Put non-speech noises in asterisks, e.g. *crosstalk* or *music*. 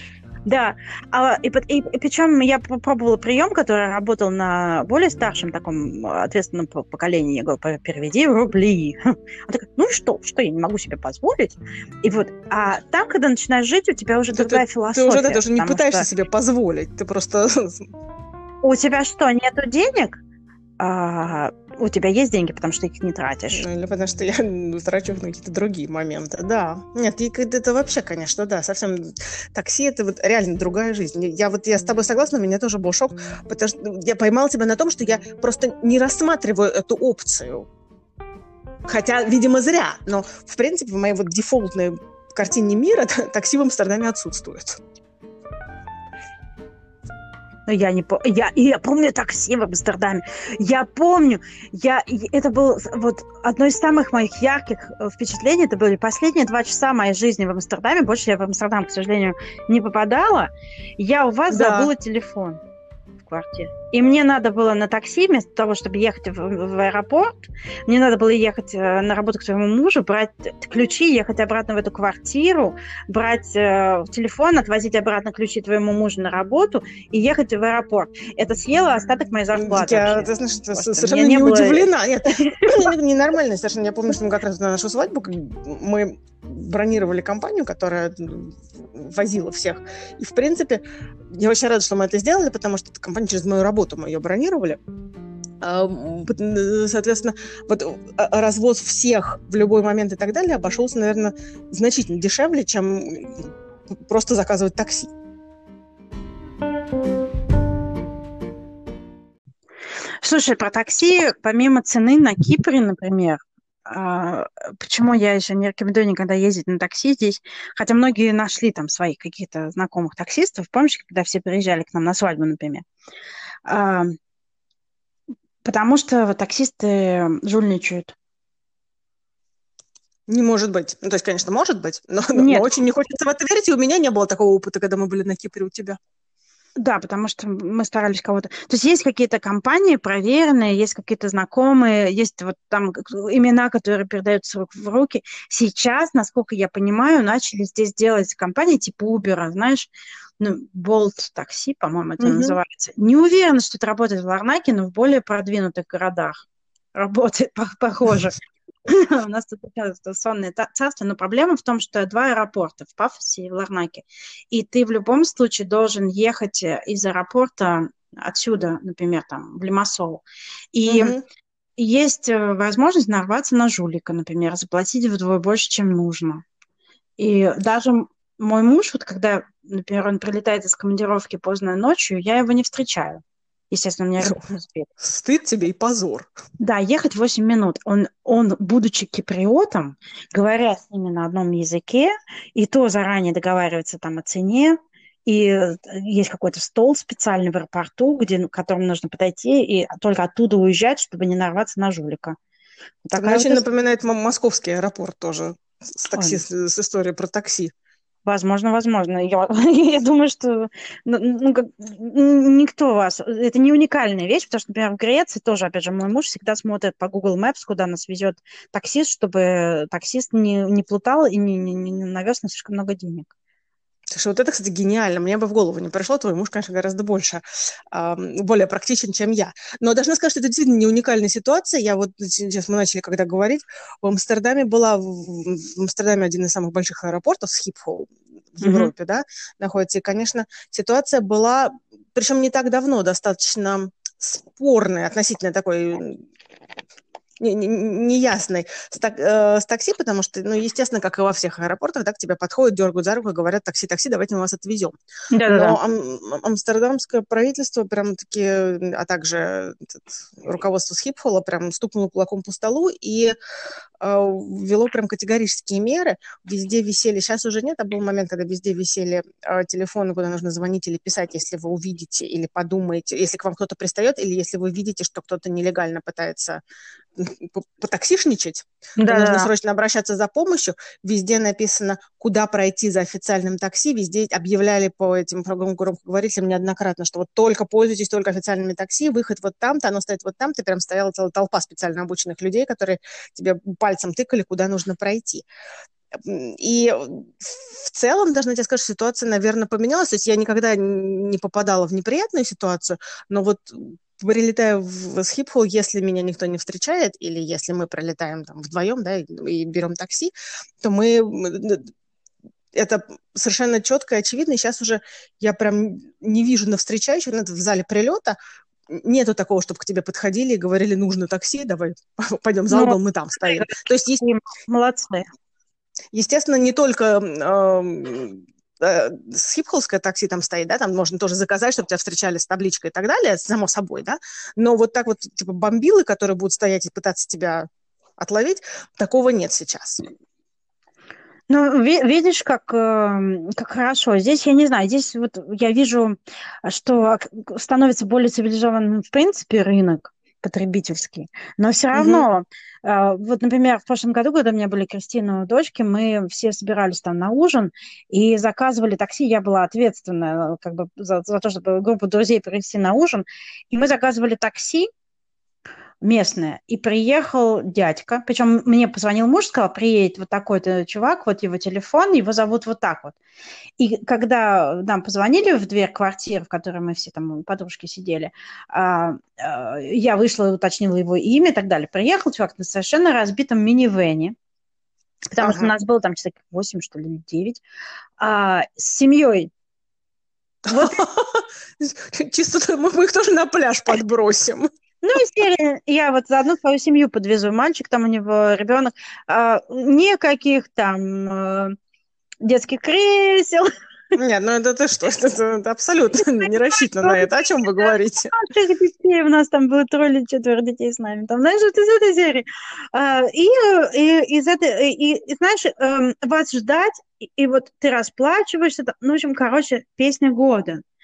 Да, а, и, и, и причем я попробовала прием, который работал на более старшем таком ответственном поколении. Я говорю, переведи рубли. *laughs* Он такой, ну и что, что я не могу себе позволить? И вот, а там, когда начинаешь жить, у тебя уже ты, другая ты, философия. Ты уже даже не пытаешься что... себе позволить, ты просто... *laughs* У тебя что, нету денег? А, у тебя есть деньги, потому что их не тратишь. Ну, или потому что я *laughs* трачу на какие-то другие моменты, да. Нет, это вообще, конечно, да, совсем такси это вот реально другая жизнь. Я вот я с тобой согласна, у меня тоже был шок, потому что я поймал тебя на том, что я просто не рассматриваю эту опцию. Хотя, видимо, зря. Но, в принципе, в моей вот дефолтной картине мира *laughs* такси в Амстердаме отсутствует. Но я не помню. Я, я помню такси в Амстердаме. Я помню. Я, это было вот одно из самых моих ярких э, впечатлений. Это были последние два часа моей жизни в Амстердаме. Больше я в Амстердам, к сожалению, не попадала. Я у вас да. забыла телефон в квартире. И мне надо было на такси, вместо того, чтобы ехать в, в аэропорт, мне надо было ехать э, на работу к своему мужу, брать ключи, ехать обратно в эту квартиру, брать э, телефон, отвозить обратно ключи твоему мужу на работу и ехать в аэропорт. Это съело остаток моей зарплаты. Я, ты знаешь, совершенно не, не было... удивлена. Нет, ненормально совершенно. Я помню, что мы как раз на нашу свадьбу мы бронировали компанию, которая возила всех. И, в принципе, я очень рада, что мы это сделали, потому что эта компания через мою работу мы ее бронировали. А, соответственно, вот а, развоз всех в любой момент и так далее обошелся, наверное, значительно дешевле, чем просто заказывать такси. Слушай, про такси, помимо цены на Кипре, например, а, почему я еще не рекомендую никогда ездить на такси здесь, хотя многие нашли там своих каких-то знакомых таксистов, помнишь, когда все приезжали к нам на свадьбу, например, потому что таксисты жульничают. Не может быть. Ну, то есть, конечно, может быть, но, Нет. но очень не хочется в это верить, и у меня не было такого опыта, когда мы были на Кипре у тебя. Да, потому что мы старались кого-то... То есть есть какие-то компании проверенные, есть какие-то знакомые, есть вот там имена, которые передаются рук в руки. Сейчас, насколько я понимаю, начали здесь делать компании типа Uber, знаешь, ну, Bolt такси, по-моему, это mm-hmm. называется. Не уверена, что это работает в Ларнаке, но в более продвинутых городах работает, похоже. *laughs* У нас тут сонное царство, но проблема в том, что два аэропорта в Пафосе и в Ларнаке. И ты в любом случае должен ехать э, из аэропорта отсюда, например, там, в Лимассол. И mm-hmm. есть э, возможность нарваться на жулика, например, заплатить вдвое больше, чем нужно. И даже мой муж, вот когда, например, он прилетает из командировки поздно ночью, я его не встречаю. Естественно, у меня успеет. Стыд тебе и позор. Да, ехать 8 минут. Он, он, будучи киприотом, говоря с ними на одном языке, и то заранее договаривается там о цене, и э, есть какой-то стол специальный в аэропорту, где, к которому нужно подойти и только оттуда уезжать, чтобы не нарваться на жулика. Такая очень вот напоминает московский аэропорт тоже с такси, с, с историей про такси. Возможно, возможно. Я, *laughs* я думаю, что ну, ну, как, никто вас... Это не уникальная вещь, потому что, например, в Греции тоже, опять же, мой муж всегда смотрит по Google Maps, куда нас везет таксист, чтобы таксист не, не плутал и не, не, не навез на слишком много денег. Слушай, вот это, кстати, гениально. Мне бы в голову не пришло. Твой муж, конечно, гораздо больше, более практичен, чем я. Но должна сказать, что это действительно не уникальная ситуация. Я вот сейчас мы начали когда говорить, в Амстердаме была, в, в Амстердаме один из самых больших аэропортов, Схипхол, в Европе, mm-hmm. да, находится. И, конечно, ситуация была, причем не так давно, достаточно спорная относительно такой неясный с, так, э, с такси, потому что, ну, естественно, как и во всех аэропортах, да, к тебе подходят, дергают за руку и говорят, такси, такси, давайте мы вас отвезем. Да-да-да. Но ам- амстердамское правительство прям-таки, а также этот, руководство Схипхола прям стукнуло кулаком по столу и э, ввело прям категорические меры. Везде висели, сейчас уже нет, а был момент, когда везде висели э, телефоны, куда нужно звонить или писать, если вы увидите или подумаете, если к вам кто-то пристает, или если вы видите, что кто-то нелегально пытается потаксишничать, да, нужно срочно обращаться за помощью. Везде написано, куда пройти за официальным такси. Везде объявляли по этим громкоговорителям неоднократно, что вот только пользуйтесь только официальными такси, выход вот там-то, оно стоит вот там-то. Прям стояла целая толпа специально обученных людей, которые тебе пальцем тыкали, куда нужно пройти. И в целом, должна тебе сказать, что ситуация, наверное, поменялась. То есть я никогда не попадала в неприятную ситуацию, но вот прилетаю в Схипхол, если меня никто не встречает, или если мы пролетаем там вдвоем, да, и, и берем такси, то мы это совершенно четко и очевидно. И сейчас уже я прям не вижу на встречающих, ну, в зале прилета нету такого, чтобы к тебе подходили и говорили, нужно такси, давай *laughs* пойдем за угол, ну, мы там стоим. То есть есть... Молодцы. Естественно, не только э, схипхолское такси там стоит, да, там можно тоже заказать, чтобы тебя встречали с табличкой и так далее, само собой, да, но вот так вот, типа, бомбилы, которые будут стоять и пытаться тебя отловить, такого нет сейчас. Ну, видишь, как, эм, как хорошо. Здесь, я не знаю, здесь вот я вижу, что становится более цивилизованным в принципе рынок потребительский. Но все равно, угу. вот, например, в прошлом году, когда у меня были Кристина дочки, мы все собирались там на ужин и заказывали такси. Я была ответственна как бы за, за то, чтобы группу друзей привезти на ужин. И мы заказывали такси, местная. И приехал дядька, причем мне позвонил муж, сказал, приедет вот такой-то чувак, вот его телефон, его зовут вот так вот. И когда нам позвонили в дверь квартиры, в которой мы все там, подружки сидели, а, а, я вышла, уточнила его имя и так далее. Приехал чувак на совершенно разбитом минивене, потому ага. что у нас было там человек 8, что ли, 9, а, с семьей вот. *laughs* Чисто мы их тоже на пляж подбросим. Ну, из серии я вот заодно свою семью подвезу. Мальчик, там у него ребенок. А, никаких там а, детских кресел. Нет, ну это ты что? Это, это абсолютно не рассчитано на это. О чем вы говорите? детей. У нас там было трое или четверо детей с нами. Там, знаешь, вот из этой серии. А, и, и из этой, и, и знаешь, эм, вас ждать, и, и вот ты расплачиваешься. Ну, в общем, короче, песня года